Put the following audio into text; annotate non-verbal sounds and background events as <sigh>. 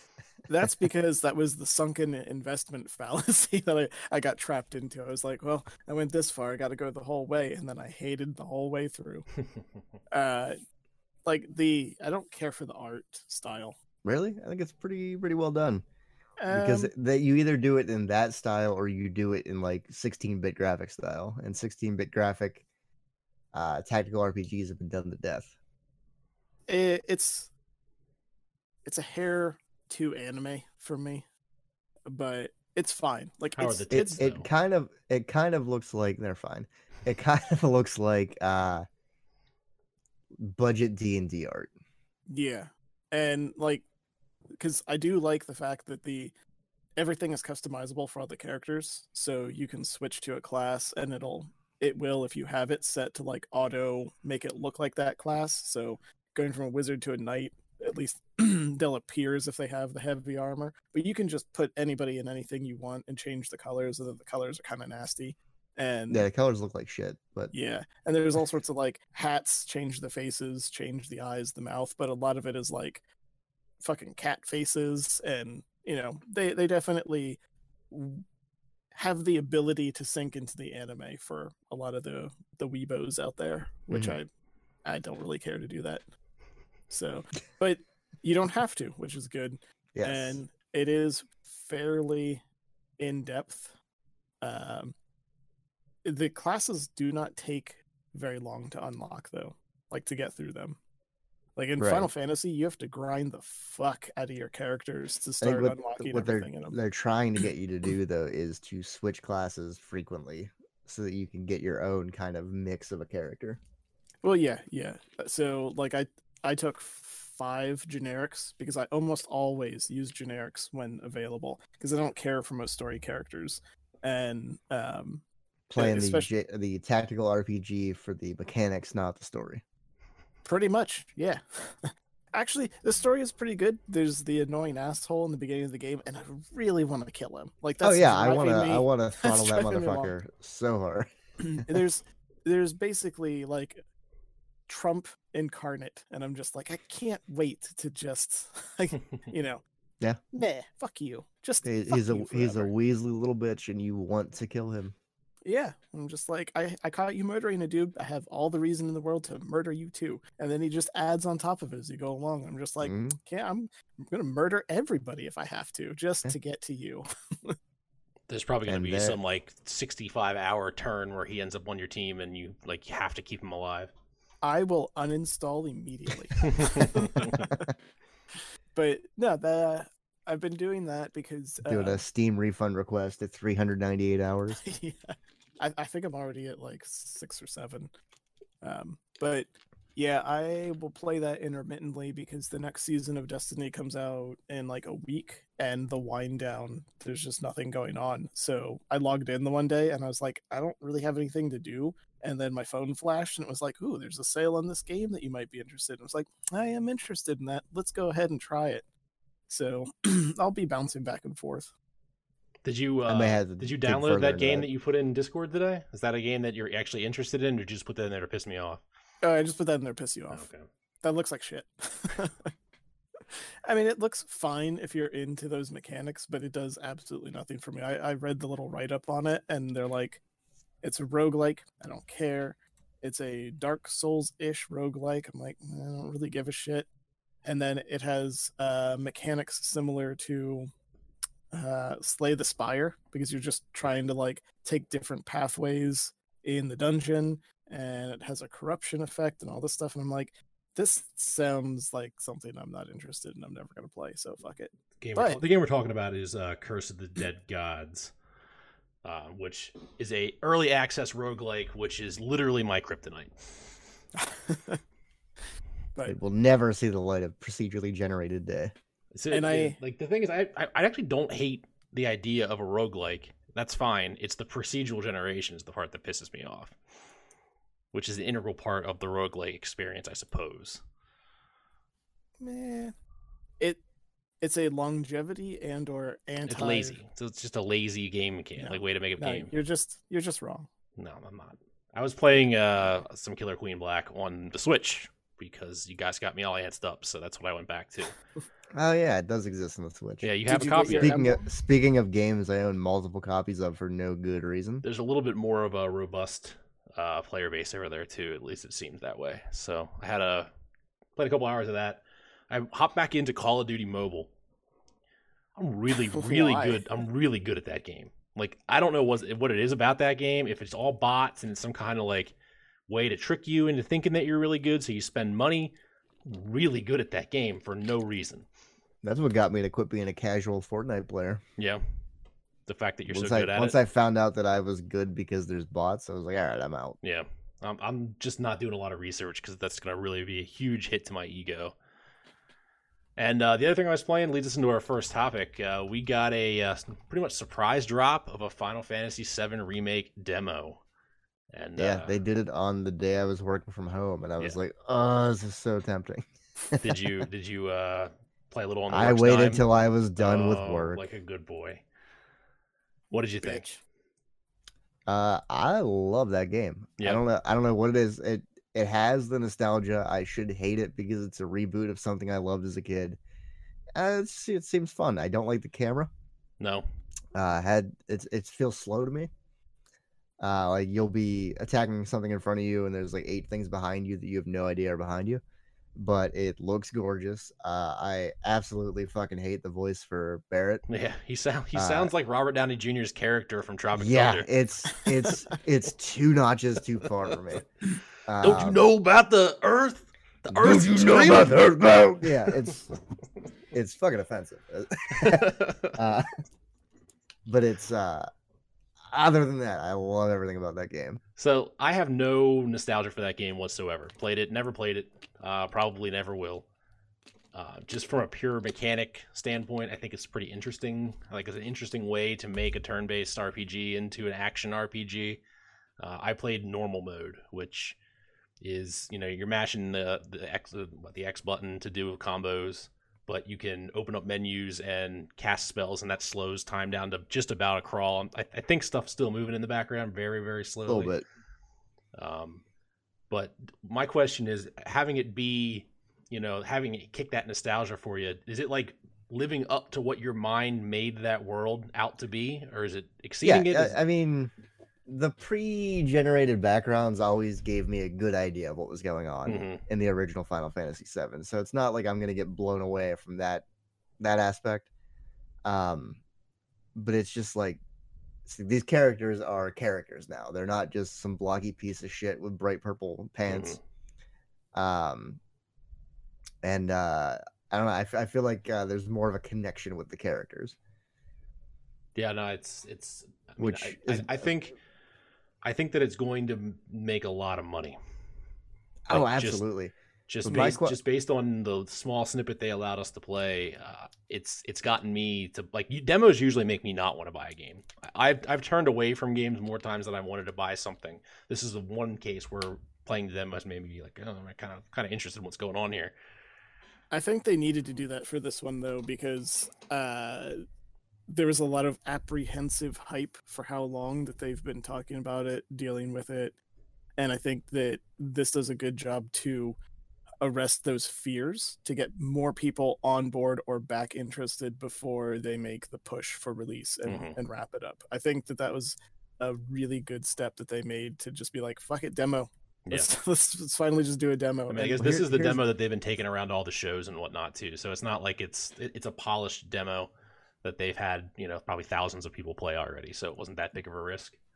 that's because that was the sunken investment fallacy <laughs> that I, I got trapped into. I was like, well, I went this far, I gotta go the whole way, and then I hated the whole way through. Uh like the I don't care for the art style. Really? I think it's pretty pretty well done. Because Um, that you either do it in that style or you do it in like 16-bit graphic style. And 16-bit graphic uh tactical RPGs have been done to death. it, it's it's a hair too anime for me. But it's fine. Like How are it's, the it, tits, it's though. it kind of it kind of looks like they're fine it <laughs> kind of looks like uh budget d&d art Yeah. And like cuz I do like the fact that the everything is customizable for all the characters, so you can switch to a class and it'll it will if you have it set to like auto make it look like that class. So going from a wizard to a knight, at least <clears throat> they'll appear as if they have the heavy armor, but you can just put anybody in anything you want and change the colors, and then the colors are kind of nasty. And yeah the colors look like shit but yeah. And there's all sorts of like hats change the faces, change the eyes, the mouth, but a lot of it is like fucking cat faces and you know, they they definitely w- have the ability to sink into the anime for a lot of the the weebos out there, which I I don't really care to do that. So, but you don't have to, which is good yes and it is fairly in depth. Um, the classes do not take very long to unlock, though. Like to get through them. Like in Final Right. Fantasy, you have to grind the fuck out of your characters to I think start what, unlocking what they're everything in them. they're trying to get you <clears throat> to do though is to switch classes frequently so that you can get your own kind of mix of a character Well, yeah, yeah. So like I I took five generics because I almost always use generics when available because I don't care for most story characters. And um playing the, especi- J- the tactical rpg for the mechanics not the story Pretty much, yeah. <laughs> Actually, the story is pretty good. There's the annoying asshole in the beginning of the game, and I really want to kill him. Like that's oh yeah i want to driving i me- <laughs> want to throttle that driving me wild. motherfucker so hard <laughs> <clears throat> there's there's basically like Trump incarnate, and I'm just like, I can't wait to just <laughs> like you know, <laughs> Yeah. meh, fuck you, just He- fuck he's a you he's a forever. weaselly little bitch, and you want to kill him. Yeah, I'm just like I I caught you murdering a dude. I have all the reason in the world to murder you too. And then he just adds on top of it as you go along. I'm just like, Mhm. can't I'm, I'm gonna murder everybody if I have to just Yeah. to get to you. There's probably going And to be there- some <laughs> like 65 hour turn where he ends up on your team, and you like have to keep him alive. I will uninstall immediately. <laughs> But no, the, I've been doing that because Doing uh, a Steam refund request at 398 hours. <laughs> yeah, I, I think I'm already at like six or seven. Um, but yeah, I will play that intermittently because the next season of Destiny comes out in like a week, and the wind down, there's just nothing going on. So I logged in the one day, and I was like, I don't really have anything to do. And then my phone flashed, and it was like, "Ooh, there's a sale on this game that you might be interested." in. I was like, "I am interested in that. Let's go ahead and try it." So <clears throat> I'll be bouncing back and forth. Did you I uh, may have to did you dig download further that into game that. that you put in Discord today? Is that a game that you're actually interested in, or did you just put that in there to piss me off? Oh, I just put that in there, to piss you off. Okay. That looks like shit. <laughs> I mean, it looks fine if you're into those mechanics, but it does absolutely nothing for me. I, I read the little write up on it, and they're like, it's a roguelike. I don't care. It's a Dark Souls ish roguelike. I'm like, I don't really give a shit. And then it has uh, mechanics similar to uh, Slay the Spire because you're just trying to like take different pathways in the dungeon, and it has a corruption effect and all this stuff. And I'm like, this sounds like something I'm not interested in. I'm never gonna play, so fuck it. <laughs> The game, But- we're, the game we're talking about is uh, Curse of the Dead Gods, uh, which is a early access roguelike, which is literally my kryptonite. but It will never see the light of procedurally generated day. So And it- it- I- like the thing is, I, I I actually don't hate the idea of a roguelike. That's fine. It's the procedural generation is the part that pisses me off, which is an integral part of the roguelike experience, I suppose. meh. it it's a longevity and or anti. It's lazy. So it's just a lazy game mechanic, No. like way to make a No, game. you're just you're just wrong. No, I'm not. I was playing uh, some Killer Queen Black on the Switch because you guys got me all antsed up, so that's what I went back to. Oh yeah, it does exist on the Switch. Yeah, you Did have a you get copy. of your it. Speaking Emblem. of, speaking of games, I own multiple copies of for no good reason. There's a little bit more of a robust uh, player base over there too. At least it seems that way. So I had a played a couple hours of that. I hopped back into Call of Duty Mobile. I'm really, really Why? good. I'm really good at that game. Like I don't know what what it is about that game. If it's all bots and it's some kind of like way to trick you into thinking that you're really good, so you spend money. Really good at that game for no reason. That's what got me to quit being a casual Fortnite player. Yeah, the fact that you're once so good I at once it. I found out that I was good because there's bots, I was like, all right, I'm out. Yeah, I'm, I'm just not doing a lot of research because that's going to really be a huge hit to my ego. And uh, the other thing I was playing leads us into our first topic. Uh, we got a uh, pretty much surprise drop of a Final Fantasy VII remake demo. And Yeah, uh, they <laughs> did it on the day I was working from home, and I was Yeah. like, oh, this is so tempting. did <laughs> you did you uh, play a little on the I works waited dime? till I was done with Oh, work. like a good boy. What did you think? Bitch. Uh, I love that game. Yeah. I don't know. I don't know what it is. It it has the nostalgia. I should hate it because it's a reboot of something I loved as a kid. Uh, it's, it seems fun. I don't like the camera. No, <laughs> Uh, had it's it feels slow to me. Uh, like you'll be attacking something in front of you, and there's like eight things behind you that you have no idea are behind you. But it looks gorgeous. Uh, I absolutely fucking hate the voice for Barrett. <laughs> yeah, he sound he Uh, sounds like Robert Downey Jr.'s character from Tropic yeah, Thunder. it's <laughs> it's it's two notches too far for me. Don't you Um, know about the Earth? The Don't Earth you know screaming? about the <laughs> Earth now? Yeah, it's it's fucking offensive. <laughs> Uh, but it's uh other than that, I love everything about that game. so I have no nostalgia for that game whatsoever. Played it, never played it, uh, probably never will. Uh, just from a pure mechanic standpoint, I think it's pretty interesting. Like it's an interesting way to make a turn-based RPG into an action RPG. Uh, I played normal mode, which is you know you're mashing the the X the, what, the X button to do combos, but you can open up menus and cast spells, and that slows time down to just about a crawl. I, I think stuff's still moving in the background very very A slowly. little bit. Um, but my question is, having it be, you know, having it kick that nostalgia for you, is it like living up to what your mind made that world out to be, or is it Yeah, uh, exceeding it? Is- I, I mean, the pre-generated backgrounds always gave me a good idea of what was going on Mhm. in the original Final Fantasy VII. So it's not like I'm gonna get blown away from that that aspect. Um, but it's just like see, these characters are characters now. They're not just some blocky piece of shit with bright purple pants. Mm-hmm. Um, and uh, I don't know. I, f- I feel like uh, there's more of a connection with the characters. Yeah, no, it's it's. I mean, Which I, I- is- I think, I think that it's going to m- make a lot of money. oh, Like, just- absolutely. Just But my based, que- just based on the small snippet they allowed us to play, uh, it's it's gotten me to like you, demos usually make me not want to buy a game. I, I've I've turned away from games more times than I wanted to buy something. This is the one case where playing the demos made me be like, oh, I'm kind of kind of interested in what's going on here. I think they needed to do that for this one though, because uh, there was a lot of apprehensive hype for how long that they've been talking about it, dealing with it, and I think that this does a good job to arrest those fears to get more people on board or back interested before they make the push for release and, Mhm. and wrap it up. I think that that was a really good step that they made to just be like, "Fuck it, demo." Yeah. Let's, <laughs> let's, let's finally just do a demo. I mean, I and- guess this here- is the here's- demo that they've been taking around to all the shows and whatnot too. So it's not like it's it- it's a polished demo that they've had you know probably thousands of people play already. So it wasn't that big of a risk.